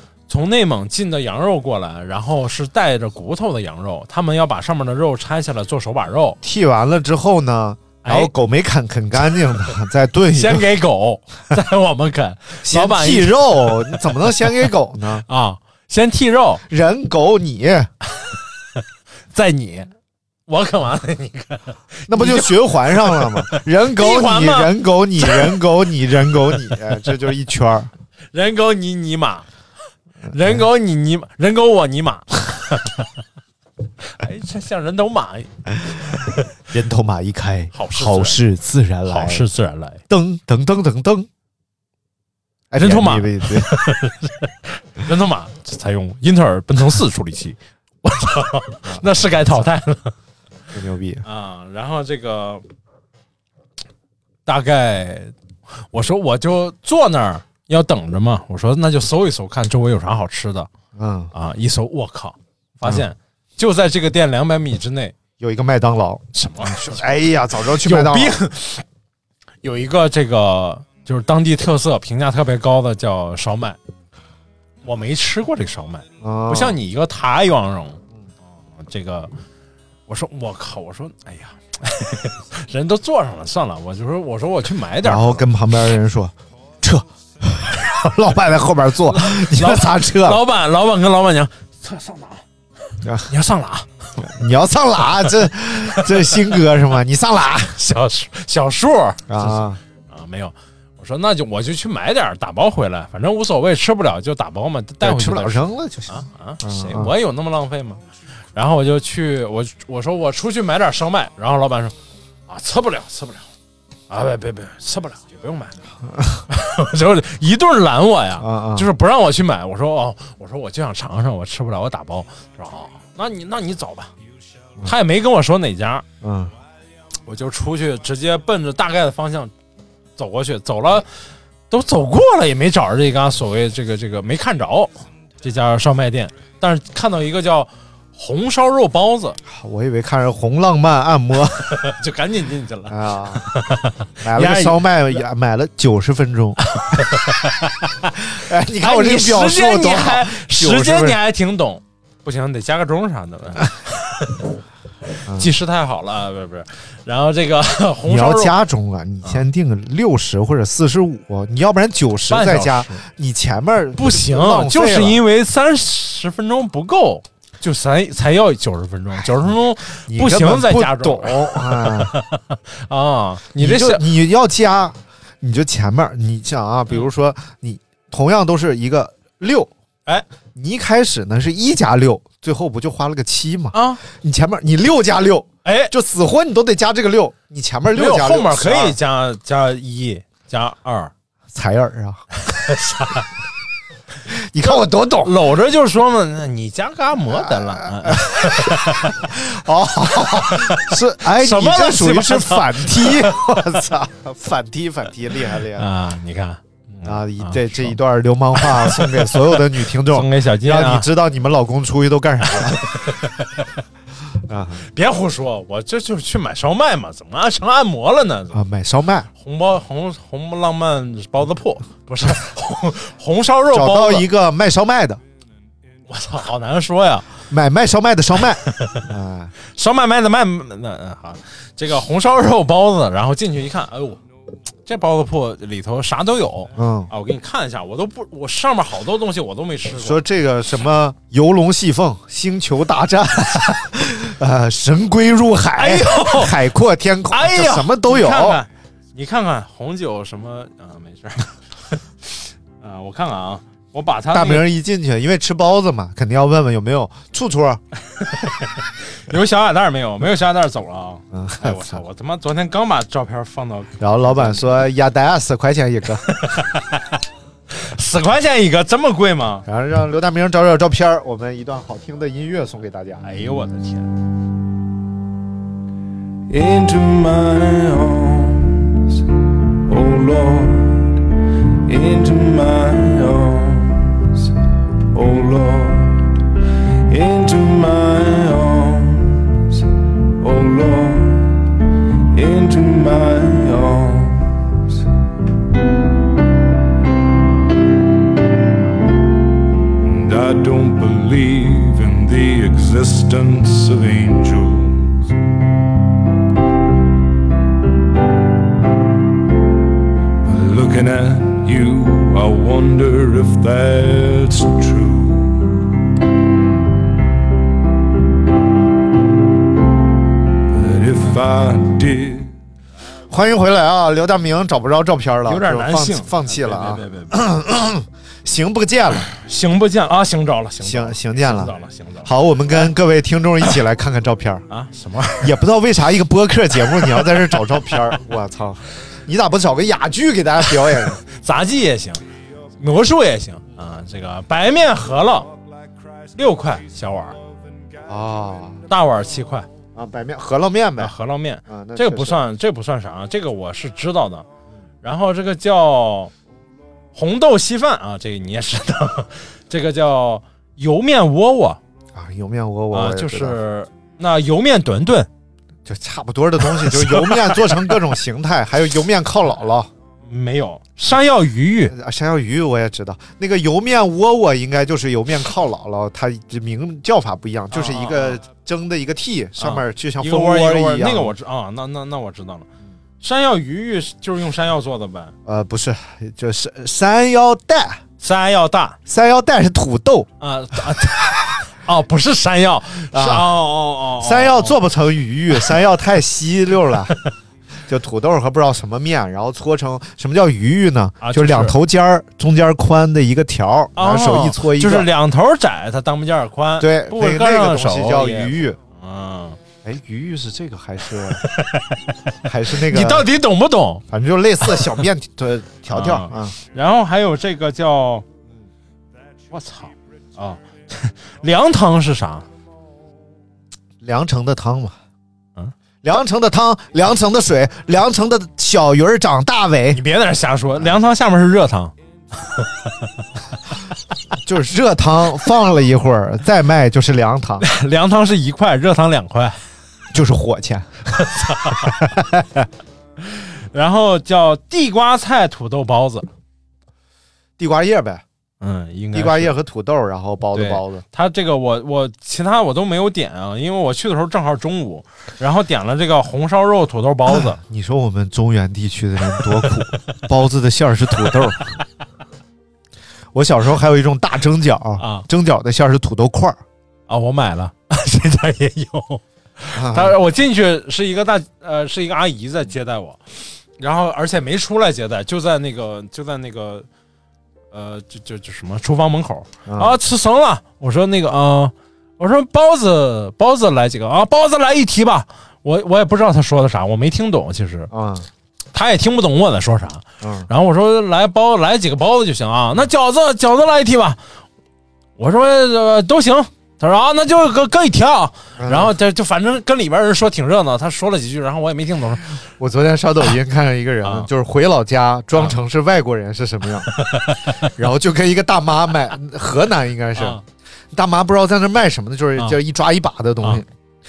从内蒙进的羊肉过来，然后是带着骨头的羊肉，他们要把上面的肉拆下来做手把肉，剃完了之后呢，哎然后狗没啃啃干净的， 再炖一先顿，给狗，再我们啃。老先板剃一肉，你怎么能先给狗 呢？啊，先剔肉，人狗你，再你，我啃完了你啃。那不就循环上了 吗？人狗闭环你，嘛人狗你， 人狗你，人狗你，哎这就是一圈儿。人狗你尼玛，人狗你尼玛，人狗我尼 玛。哎，这像人头马，人头马一开，好事自好事然自然来，好事自然来。噔噔噔噔噔。哎人头马别别别人头马采用英特尔奔腾四处理 器，我操，那是该淘汰了真牛逼！啊！然后这个大概我说我就坐那儿要等着嘛，我说那就搜一搜看周围有啥好吃的嗯，啊！一搜，我靠，发现就在这个店两百米之内，有一个麦当劳，什么玩意儿？哎呀，早知道去 有麦当劳病，有一个这个就是当地特色、评价特别高的叫烧麦。我没吃过这烧麦，啊不像你一个台湾人。这个，我说我靠，我说哎呀， 人都坐上了，算了，我就说我说我去买点 儿然。后跟旁边人说撤， 老板在后边坐，你们仨撤，老板，老板跟老板娘，上上哪啊啊？你要上哪啊？你要上哪？这这新歌是吗？你上哪 小树小树啊？啊，没有。我说那就我就去买点儿打包回来，反正无所谓，吃不了就打包嘛，带回去吃不再了扔了就行。啊啊！嗯谁嗯我有那么浪费吗？然后我就去我我说我出去买点烧麦，然后老板说啊吃不了吃不了啊别别别吃不了不用买 了，我就一顿拦我呀，啊啊就是不让我去买。我说哦，我说我就想尝尝，我吃不了我打包。他说哦，那你那你走吧。他也没跟我说哪家，嗯我就出去直接奔着大概的方向走过去，走了都走过了，也没找着这家所谓这个这个没看着这家烧麦店，但是看到一个叫红烧肉包子， 我以为看着红浪漫按摩就赶紧进去了。啊，买了个烧麦，也买了九十分钟。哎， 你你看我这个表时述哎间你多好还，时90间分你还挺懂，不行得加个钟啥 的 了。嗯技师太好了，不是不是，然后这个红你烧要肉加钟啊，你先定个六十或者四十五，你要不然九十半小再加时，你前面不行浪费，了就是因为三十分钟不够，就才才要九十分钟，九十分钟哎你不根本行再不加懂钟啊！啊！ 你这就小你要加，你就前面你想啊，比如说你同样都是一个六，哎，你一开始呢是一加六，最后不就花了个七吗？啊，你前面你六加六，哎，就死活你都得加这个六，你前面没有六加哎后六，面可以12加加一加二，采耳 啊！你看我多懂啊搂着就说嘛，那你加个按摩得了，哎啊哦， 是哎，什你么这乱七属于八是糟反踢， 我操，反踢反踢，厉害厉害！啊！你看啊，嗯一这这一段流氓 话送给所有的女听众，送给小金啊让哎你知道你们老公出去都干啥了。别胡说，我这就去买烧麦嘛，怎么成按摩了呢？啊，买烧麦，红包红红浪漫包子铺不是 红红烧 肉找包到子，一个卖烧麦的，我操，好难说呀！买卖烧麦的烧麦。啊，烧麦卖的卖那那好，这个红烧肉包子，然后进去一看，哎呦，这包子铺里头啥都有，嗯啊，我给你看一下，我都不，我上面好多东西我都没吃过，说这个什么游龙戏凤、星球大战， 呃，神龟入海哎、呦海阔天空，哎这呀，什么都有你。看看，你看看红酒什么啊，没事儿， 啊，我看看啊，我把它、那大个、明儿一进去，因为吃包子嘛，肯定要问问有没有处处。有小海带没有？没有小海带走了啊！嗯哎，我操，我他妈昨天刚把照片 放到然后老板说：“呀，大家四块钱 一个。”十块钱一个，这么贵吗？然后让刘大明找找照片儿，我们一段好听的音乐送给大家。哎呦我的天！ into my arms, oh Lord, into my arms, oh Lord, into my arms, oh Lord, into my arms. And I don't believe in the existence of angels. Looking at you, I wonder if that's true. But if I did, 欢迎回来啊，刘大明找不着照片了，有点男性哎就放放弃了啊别，别别别别行不 见了， 行不见了啊，行着了，行着行了行见行着了了，。行着了。好，我们跟各位听众一起来看看照片儿 啊！什么玩意儿？也不知道为啥一个播客节目你要在这儿找照片 儿，我操！你咋不找个哑剧给大家表演呢？杂技也行，魔术也行啊！这个白面饸饹六块小碗儿，啊大碗儿七块，啊，白面饸饹面买呗，饸饹面啊那这个确不实嗯算，这个不算啥，这个我是知道的。然后这个叫红豆稀饭啊，这个你也知道，这个叫油面窝窝。啊，油面窝窝啊，我也就知道是那油面墩墩， 就差不多的东西，就是油面做成各种形态，还有油面靠姥姥没有山药鱼鱼，啊山药鱼我也知道，那个油面窝窝应该就是油面靠姥姥，它名叫法不一样，就是一个蒸的一个屉，上面就像哦一蜂个窝一个窝窝儿，样。嗯那个我知啊，那那那我知道了。山药鱼鱼是就是用山药做的呗，呃不是，就是山药蛋，山药大山药蛋是土豆，啊啊， 哦，不是山药，是哦啊哦哦，哦山药做不成鱼鱼，山药太稀溜 了。就土豆和不知道什么面，然后搓成什么叫鱼鱼呢？啊就就是是两头尖儿，中间宽的一个条儿，哦拿手一搓一就个是两头窄，它当不间宽，对，不那个搁那上个东手西叫也鱼鱼。嗯，哎，鱼鱼是这个还是 还是那个？你到底懂不懂？反正就类似小面的条条啊啊，然后还有这个叫，我操啊， 凉汤是啥？凉城的汤嘛。 嗯，凉城的汤，凉城的水，凉城的小鱼儿长大尾你，别在这瞎说，凉汤下面是热汤， 就是热汤放了一会儿再卖就是凉 汤，凉汤是一块，热汤两块，就是火钱。然后叫地瓜菜土豆包子，地瓜叶呗，嗯，应该地瓜是叶和土豆，然后包子对包子。它这个我我其他我都没有点啊，因为我去的时候正好中午，然后点了这个红烧肉土豆包子，你说我们中原地区的人多苦， 包子的馅儿是 土豆。我小时候还有一种大蒸饺啊蒸饺的馅儿是土豆块儿。啊，我买了， 谁家也有。他我进去是一个大呃是一个阿姨在接待我，然后而且没出来接待，就在那个就在那个呃就就就什么厨房门口啊吃生了，我说那个呃我说包子包子来几个啊包子来一提吧，我我也不知道他说的啥，我没听懂其实，啊他也听不懂我在说啥，嗯然后我说来包来几个包子就行啊，那饺子饺子来一屉吧，我说、呃、都行，他说啊那就各各一屉啊，嗯然后这就反正跟里边人说挺热闹，他说了几句，然后我也没听懂，我昨天刷抖音看到一个人，啊就是回老家装成是外国人是什么 样，然后就跟一个大妈买河南应该是、啊大妈不知道在那卖什么呢，就是啊就一抓一把的东西，啊